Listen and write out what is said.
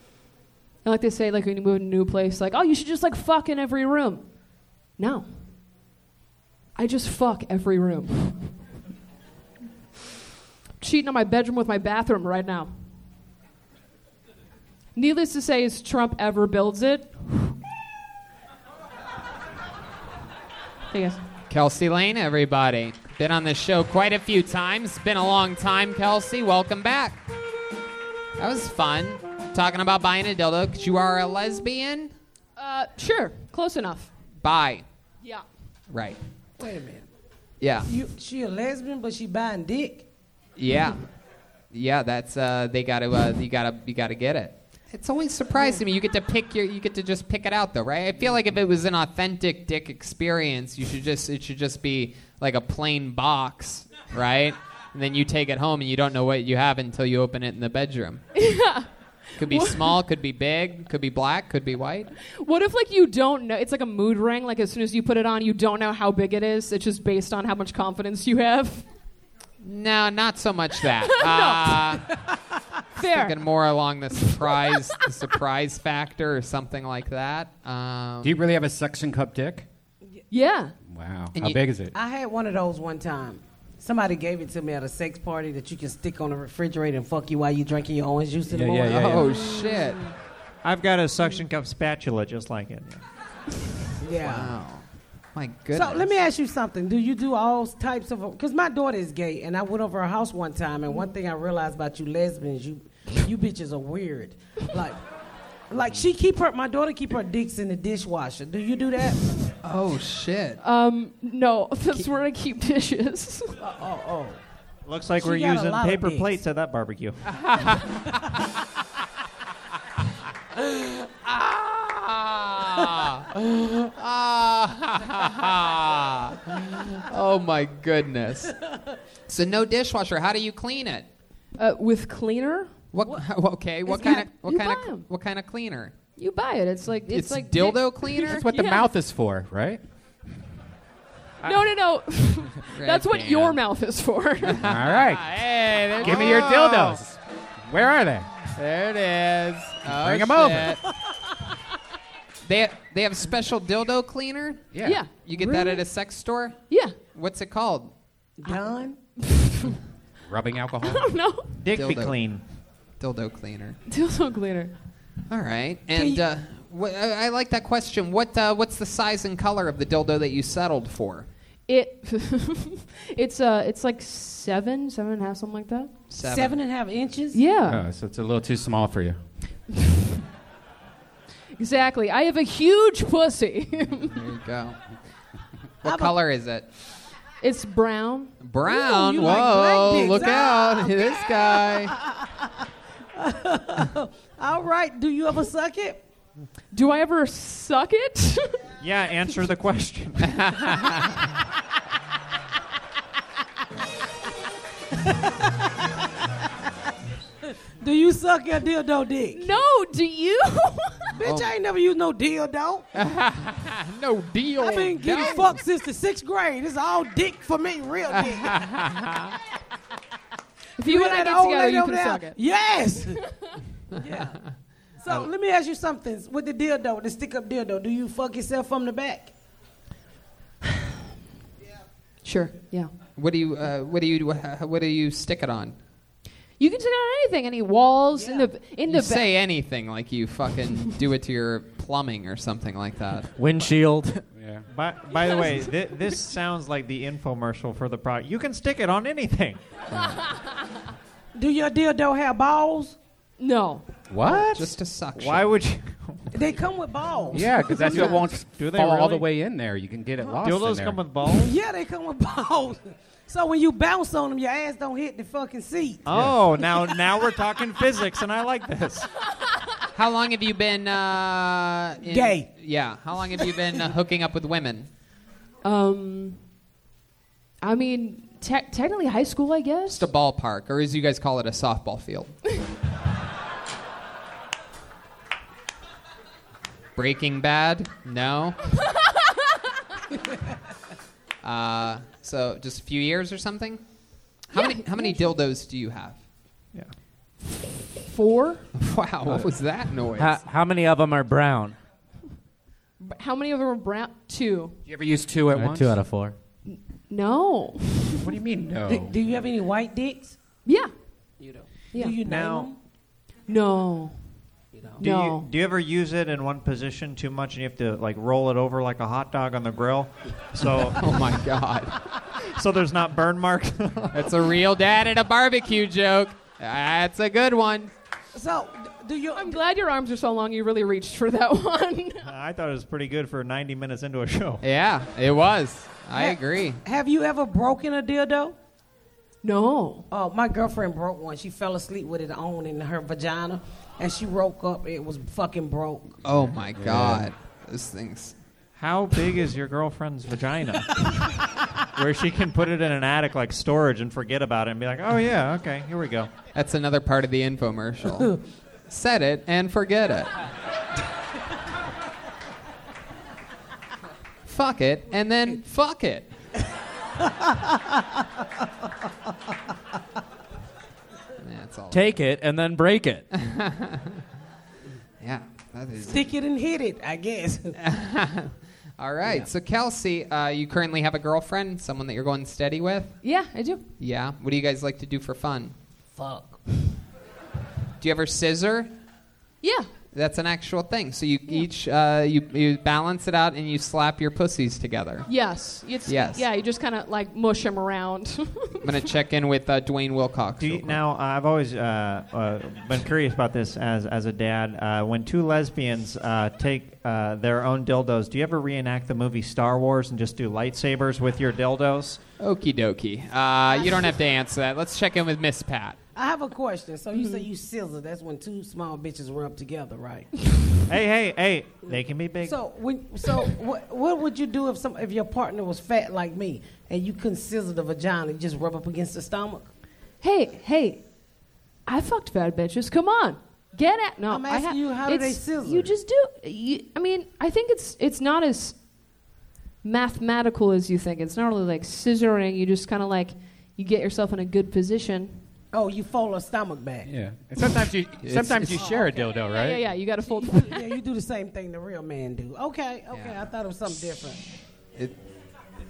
like they say, like when you move to a new place, like, oh, you should just like fuck in every room. No. I just fuck every room. Cheating on my bedroom with my bathroom right now. Needless to say, if Trump ever builds it, I guess. Kelsey Lane, everybody. Been on this show quite a few times. Been a long time, Kelsey. Welcome back. That was fun. Talking about buying a dildo 'cause you are a lesbian. Uh, sure, close enough. Bi. Yeah. Right. Wait a minute. Yeah. You, she a lesbian, but she buying dick. Yeah. Yeah, that's uh they got to uh, you got to you got to get it. It's always surprising me. You get to pick your you get to just pick it out though, right? I feel like if it was an authentic dick experience, you should just it should just be like a plain box, right? And then you take it home and you don't know what you have until you open it in the bedroom. Yeah. Could be What? small, could be big, could be black, could be white. What if like you don't know? It's like a mood ring. Like as soon as you put it on, you don't know how big it is. It's just based on how much confidence you have. No, not so much that. Uh, Fair. Thinking more along the surprise the surprise factor or something like that. Um, Do you really have a suction cup dick? Yeah. Wow. And How you- big is it? I had one of those one time. Somebody gave it to me at a sex party that you can stick on the refrigerator and fuck you while you drinking your orange juice in the Yeah, yeah, morning. yeah, yeah. Oh, shit. I've got a suction cup spatula just like it. Yeah. My goodness. So let me ask you something. Do you do all types of? Because my daughter is gay, and I went over her house one time, and one thing I realized about you lesbians, you, you bitches are weird. Like, like she keep her, my daughter keep her dicks in the dishwasher. Do you do that? Oh shit. Um, no, that's where I keep dishes. oh, oh. Looks like She we're got a using lot of paper dicks. plates at that barbecue. Ah. Ah. oh my goodness. So no dishwasher. How do you clean it? Uh, with cleaner? What? Okay. What It's kind got- of? What you kind buy of? 'em. What kind of cleaner? You buy it. It's like it's, It's like dildo cleaner? That's what the Yeah. mouth is for, right? No, no, no. that's what Goddamn. your mouth is for. All right. Hey, there's- Give me your Oh. dildos. Where are they? There it is. Oh, Bring 'em shit. they they have special dildo cleaner. Yeah. Yeah. You get that at a sex store. Yeah. What's it called? Done. Rubbing alcohol. I don't know. Dick be Dildo. clean. Dildo cleaner. Dildo cleaner. All right. And uh, wh- I I like that question. What uh, what's the size and color of the dildo that you settled for? It. it's uh. It's like seven, seven and a half, something like that. Seven. and a half inches. Yeah. Oh, so it's a little too small for you. Exactly. I have a huge pussy. There you go. What color is it? it's brown. Brown. Ooh, you Whoa! like black dicks. look Ah, out! okay. This guy. All right. Do you ever suck it? Do I ever suck it? Yeah, answer the question. Do you suck your dildo dick? No. Do you? Oh. Bitch, I ain't never used no dildo. no deal. I've been getting fucked since the sixth grade. It's all dick for me, real dick. If you and hear I that get old together, lady you over can there? suck it. Yes. yeah. So let me ask you something. With the dildo, the stick up dildo, do you fuck yourself from the back? Sure. Yeah. What do you? Uh, what do you? What do you stick it on? You can stick it on anything, any walls in the in You the ba- say anything like you fucking do it to your plumbing or something like that. Windshield. Yeah. By, by the way, thi- this sounds like the infomercial for the product. You can stick it on anything. Do your dildo have balls? No. What? Just a suction. Why would you? They come with balls. Yeah, because that's what won't Do they fall all really? the way in there. You can get it lost. in Dildos there. come with balls. Yeah, they come with balls. So when you bounce on them, your ass don't hit the fucking seat. Oh, now now we're talking physics, and I like this. How long have you been uh, in- Gay. Yeah. How long have you been uh, hooking up with women? Um, I mean, te- technically high school, I guess. Just a ballpark, or as you guys call it, a softball field. Breaking Bad? No. Uh, so just a few years or something. How many how many dildos do you have? Four. Wow, Oh, what was that noise? How, how many of them are brown? B- How many of them are brown? Two. You ever use two at Uh, once? Two out of four. No. What do you mean no? Do, do you have any white dicks? Yeah. You don't. Yeah. Do you Now- know? No. Do No. you do you ever use it in one position too much, and you have to like roll it over like a hot dog on the grill? So. oh my god. So there's not burn marks. That's a real dad at a barbecue joke. That's a good one. So, do you? I'm glad your arms are so long. You really reached for that one. I thought it was pretty good for 90 minutes into a show. Yeah, it was. I Ha- agree. Have you ever broken a dildo? No. Oh, my girlfriend broke one. She fell asleep with it on in her vagina, and she woke up. It was fucking broke. Oh my god. Those things. How big is your girlfriend's vagina? Where she can put it in an attic like storage and forget about it and be like, oh yeah, okay, here we go. That's another part of the infomercial. Set it and forget it. fuck it and then fuck it. That's all. Take it and then break it. Yeah, that is. Stick it and hit it, I guess. All right. So Kelsey, uh, you currently have a girlfriend, someone that you're going steady with. Yeah, I do. Yeah. What do you guys like to do for fun? Fuck. Do you ever scissor? Yeah. That's an actual thing. So you each uh, you you balance it out and you slap your pussies together. Yes. It's, Yes. Yeah, you just kind of like mush them around. I'm gonna check in with uh, Dwayne Wilcox. Do you, now, I've always uh, uh, been curious about this as, as a dad. Uh, when two lesbians uh, take uh, their own dildos, do you ever reenact the movie Star Wars and just do lightsabers with your dildos? Okie dokie. Uh, you don't have to answer that. Let's check in with Miss Pat. I have a question. So Mm-hmm. you say you scissor? That's when two small bitches rub together, right? Hey, hey, hey, they can be big. so when so what what would you do if some if your partner was fat like me and you couldn't scissor the vagina, just rub up against the stomach? hey, hey, I fucked fat bitches. Come on. Get at no. I'm I asking you, how do they it's- scissor? You just do. You, I mean, I think it's it's not as mathematical as you think. It's not really like scissoring. You just kind of like you get yourself in a good position. Oh, you fold her stomach back. Yeah. And sometimes you It's- sometimes you it's- share a dildo, Yeah, right? yeah, yeah. You got to fold. yeah, you do the same thing the real man do. Okay, okay. I thought it was something different. It,